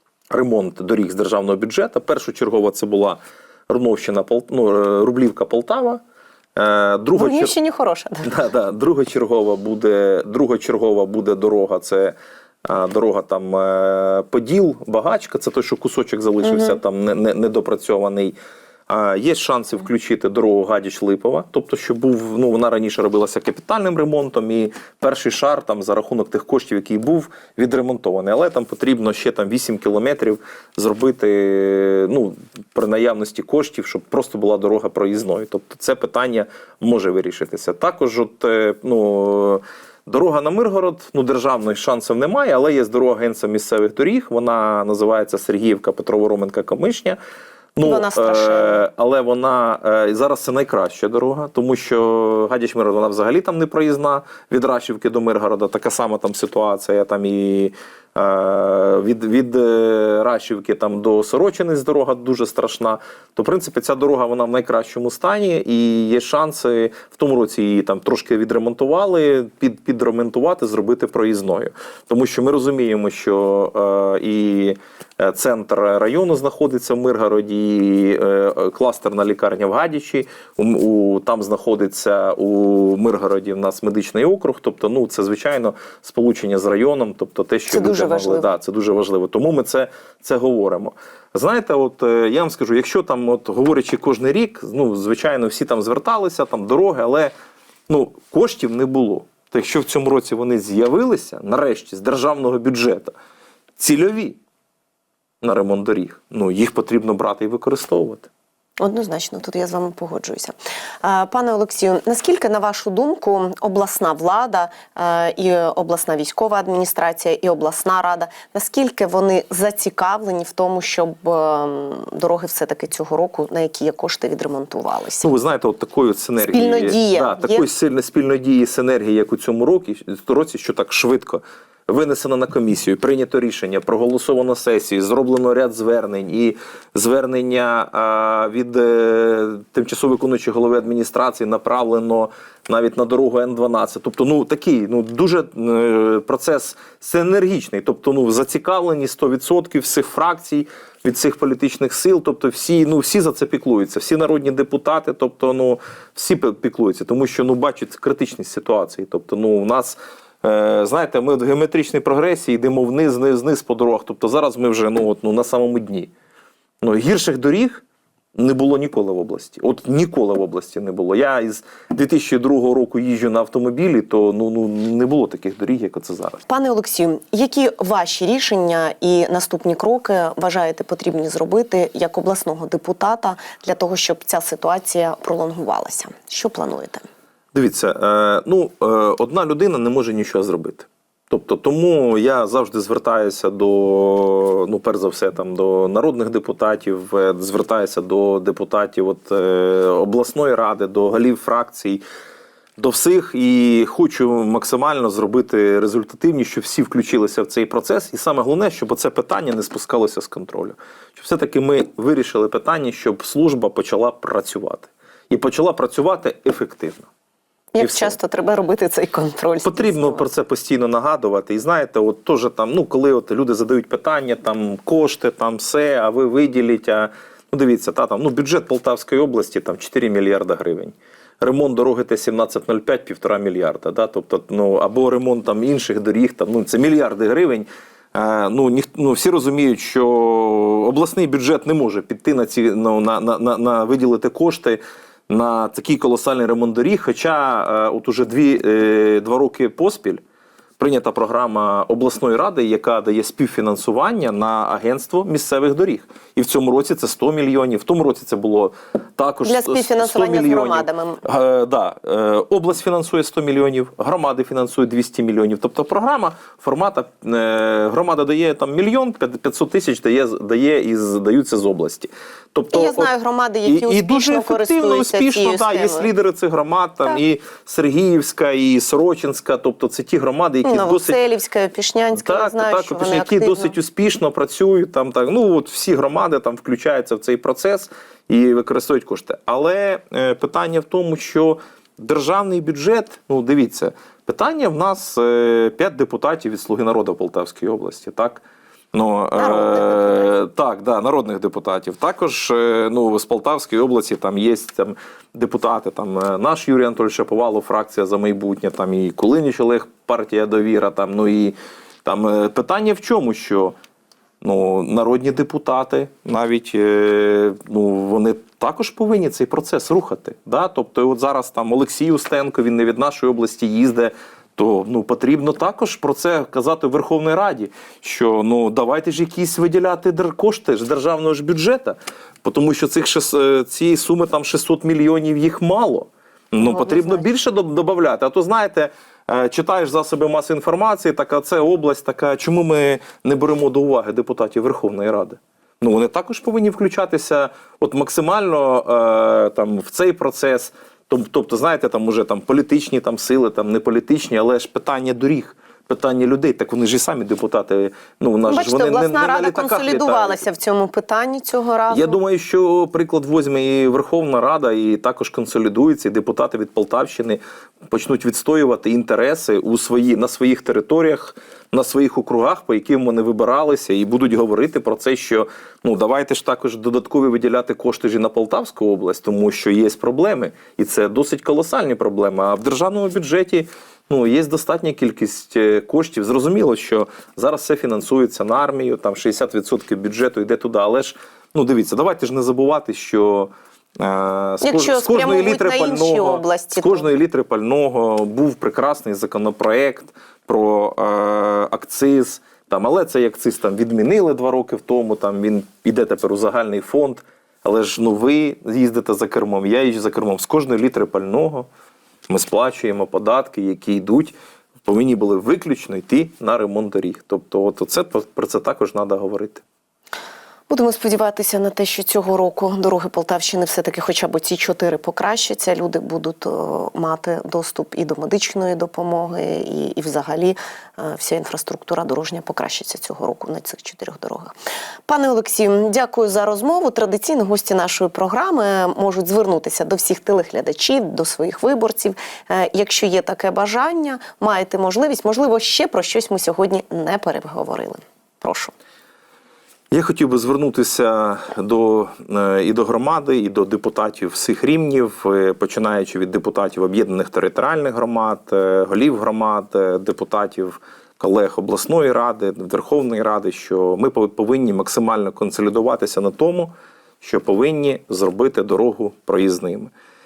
ремонт доріг з державного бюджету. Першочергова це була Рновщина, Пол- ну, е, Рублівка Полтава. Е, Друга, чер- хороша. Да, да. Другочергова буде, другочергова буде дорога. Це дорога там Поділ, Багачка. Це той, що кусочок залишився там не, не, недопрацьований. А, є шанси включити дорогу Гадіч-Липова, тобто, що був, ну вона раніше робилася капітальним ремонтом, і перший шар там за рахунок тих коштів, який був відремонтований. Але там потрібно ще там 8 кілометрів зробити ну, при наявності коштів, щоб просто була дорога проїзною. Тобто це питання може вирішитися. Також, от, е, ну. Дорога на Миргород, ну державної шансів немає, але є дорога агентства місцевих доріг. Вона називається Сергіївка, Петрова Роменка, Комишня. Ну, Вона страшна. Е, але вона е, зараз це найкраща дорога, тому що Гадяч мирод вона взагалі там не проїзна від Рашівки до Миргорода. Така сама там ситуація. Там і від, від е, Рашівки там до Сорочинець дорога дуже страшна. То, в принципі, ця дорога вона в найкращому стані, і є шанси в тому році її там трошки відремонтували, під, підремонтувати, зробити проїзною. Тому що ми розуміємо, що е, і е, центр району знаходиться в Миргороді, і, е, кластерна лікарня в Гадячі. У, у, там знаходиться у Миргороді в нас медичний округ. Тобто, ну це звичайно сполучення з районом. Тобто, те, що Це люди дуже важливо. Да, це дуже важливо. Тому ми це, це говоримо. Знаєте, от е, я вам скажу, якщо там, от говорячи кожен рік, ну звичайно, всі там зверталися, там дороги, але ну коштів не було. То якщо в цьому році вони з'явилися нарешті з державного бюджету, цільові на ремонт доріг, ну їх потрібно брати і використовувати. Однозначно, тут я з вами погоджуюся. Пане Олексію, наскільки, на вашу думку, обласна влада е, і обласна військова адміністрація, і обласна рада, наскільки вони зацікавлені в тому, щоб е, дороги все-таки цього року, на які є кошти, відремонтувалися? Ну, ви знаєте, от такої синергії, да, такої сильної спільнодії, синергії, як у цьому році, році, що так швидко винесено на комісію, прийнято рішення, проголосовано сесії, зроблено ряд звернень і звернення а, від е, тимчасово виконуючої голови адміністрації направлено навіть на дорогу Н-12. Тобто, ну такий ну дуже е, процес синергічний. Тобто, ну зацікавлені 100% всіх фракцій від цих політичних сил. Тобто, всі ну всі за це піклуються, всі народні депутати, тобто, ну всі піклуються, тому що ну бачать критичність ситуації. Тобто, ну у нас. Е, Знаєте, ми в геометричній прогресії йдемо вниз, вниз, вниз по дорогах. Тобто зараз ми вже ну, от, ну, на самому дні. Ну, гірших доріг не було ніколи в області. От ніколи в області не було. Я із 2002 року їжджу на автомобілі, то ну, ну, не було таких доріг, як оце зараз. Пане Олексію, які ваші рішення і наступні кроки вважаєте потрібні зробити як обласного депутата для того, щоб ця ситуація пролонгувалася? Що плануєте? Дивіться, е, ну, е, одна людина не може нічого зробити. Тобто, тому я завжди звертаюся до, ну, перш за все, там, до народних депутатів, е, звертаюся до депутатів от, обласної ради, до голів фракцій, до всіх і хочу максимально зробити результативність, щоб всі включилися в цей процес. І саме головне, щоб це питання не спускалося з контролю. Щоб все-таки ми вирішили питання, щоб служба почала працювати. І почала працювати ефективно. І Як все. часто треба робити цей контроль? Потрібно про це постійно нагадувати. І знаєте, от теж там, ну коли от люди задають питання, там кошти, там все, а ви виділіть. А ну дивіться, та там ну бюджет Полтавської області там 4 мільярда гривень. Ремонт дороги Т-1705 півтора мільярда. Да? Тобто, ну або ремонт там інших доріг, там ну це мільярди гривень. Е, Ну, ніх, ну, всі розуміють, що обласний бюджет не може піти на ці ну, на, на, на, на виділити кошти на такий колосальний ремонт доріг. Хоча е, от уже дві, е, два роки поспіль прийнята програма обласної ради, яка дає співфінансування на агентство місцевих доріг. І в цьому році це 100 мільйонів. В тому році це було також Для 100 співфінансування з громадами. Е, да, е, область фінансує 100 мільйонів, громади фінансують 200 мільйонів. Тобто програма формата е, громада дає там мільйон, 500 тисяч дає, дає і здаються з області. Тобто, І я знаю громади, які і, і дуже ефективно, успішно, цією є лідери цих громад, там Так. і Сергіївська, і Сорочинська. Тобто це ті громади, які Ну, досить Пішнянська, я так, знаю, так, що вони які активно. досить успішно працюють. Там так ну от всі громади там включаються в цей процес і використовують кошти. Але е, питання в тому, що державний бюджет, ну дивіться, питання в нас е, 5 депутатів від Слуги народу Полтавської області, так. Ну, е, так, да, народних депутатів. Також е, ну, з Полтавської області там є там, депутати. Там, е, наш Юрій Анатольович Шаповалов, фракція за майбутнє, там і Кулиніч Олег, партія довіра. Там, ну, і, там, е, питання в чому, що ну, народні депутати навіть е, ну, вони також повинні цей процес рухати. Да? Тобто, от зараз там Олексій Устенко, він не від нашої області їздить. То ну потрібно також про це казати в Верховній Раді. Що ну давайте ж якісь виділяти кошти з державного ж бюджету, тому що цих е, цієї суми там 600 мільйонів їх мало. Ну потрібно більше додавати. А то знаєте, е, читаєш засоби масової інформації, така це область, така. Чому ми не беремо до уваги депутатів Верховної Ради? Ну вони також повинні включатися от максимально е, там в цей процес. Тоб- Тобто, знаєте, там уже там політичні там сили, там не політичні, але ж питання доріг. Питання людей, так вони ж і самі депутати. Ну, у нас ж Бачите, вони не, не на рада консолідувалася літають. в цьому питанні цього разу. Я думаю, що приклад возьме і Верховна Рада, і також консолідується, і депутати від Полтавщини почнуть відстоювати інтереси у свої, на своїх територіях, на своїх округах, по яким вони вибиралися, і будуть говорити про це, що ну давайте ж також додаткові виділяти кошти ж і на Полтавську область, тому що є проблеми, і це досить колосальні проблеми. А в державному бюджеті. Ну, є достатня кількість е, коштів. Зрозуміло, що зараз все фінансується на армію, там 60% бюджету йде туди. Але ж ну дивіться, давайте ж не забувати, що е, з, кож- Якщо з кожної літри пального області, з кожної літри пального був прекрасний законопроект про е, акциз. Там, але цей акциз там відмінили два роки тому. Там він іде тепер у загальний фонд. Але ж ну ви їздите за кермом, я їжджу за кермом. З кожної літри пального ми сплачуємо податки, які йдуть, повинні були виключно йти на ремонт доріг. Тобто, от це про це також треба говорити. Будемо сподіватися на те, що цього року дороги Полтавщини все-таки хоча б ці чотири покращаться. Люди будуть е, мати доступ і до медичної допомоги, і, і взагалі е, вся інфраструктура дорожня покращиться цього року на цих чотирьох дорогах. Пане Олексію, дякую за розмову. Традиційно гості нашої програми можуть звернутися до всіх телеглядачів, до своїх виборців. Е, Якщо є таке бажання, маєте можливість, можливо, ще про щось ми сьогодні не переговорили. Прошу. Я хотів би звернутися до е, і до громади, і до депутатів всіх рівнів, е, починаючи від депутатів об'єднаних територіальних громад, е, голів громад, депутатів, колег обласної ради, Верховної Ради, що ми пов- повинні максимально консолідуватися на тому, що повинні зробити дорогу проїзними.